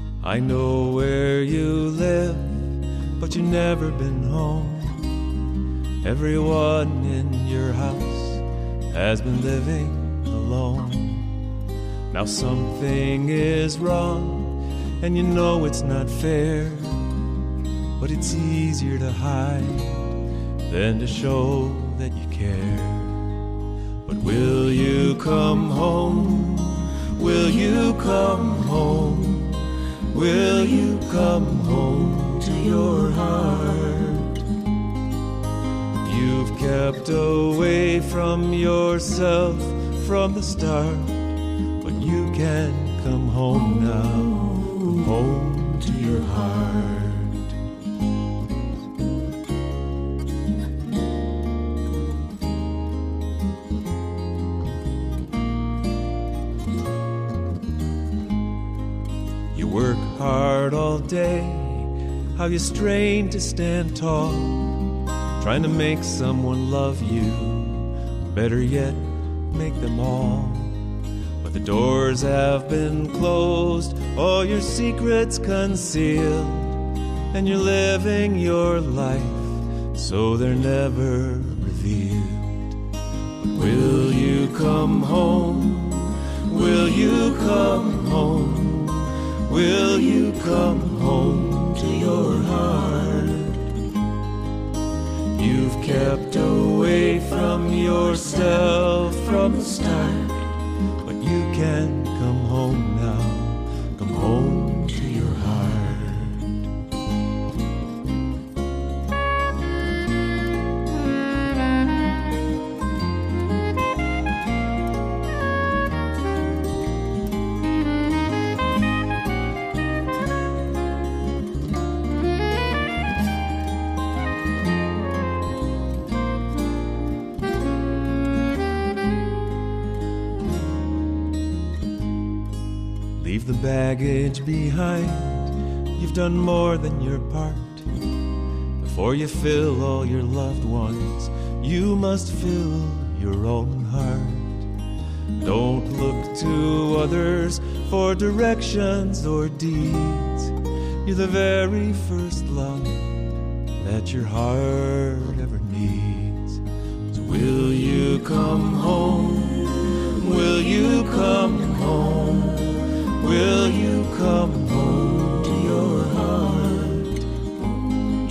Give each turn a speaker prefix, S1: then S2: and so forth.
S1: I know where you live but you've never been home. Everyone in your house has been living alone. Now something is wrong, and you know it's not fair. But it's easier to hide than to show that you care. But will you come home? Will you come home? Will you come home? To your heart. You've kept away from yourself from the start, but you can come home now, home to your heart. You work hard all day how you strain to stand tall, trying to make someone love you. Better yet, make them all. But the doors have been closed, all your secrets concealed, and you're living your life so they're never revealed. But will you come home? Will you come home? Will you come home? To your heart. You've kept away from yourself from the start, but you can baggage behind. You've done more than your part. Before you fill all your loved ones, you must fill your own heart. Don't look to others for directions or deeds. You're the very first love that your heart ever needs. So will you come home? Will you come home? Will you come home to your heart?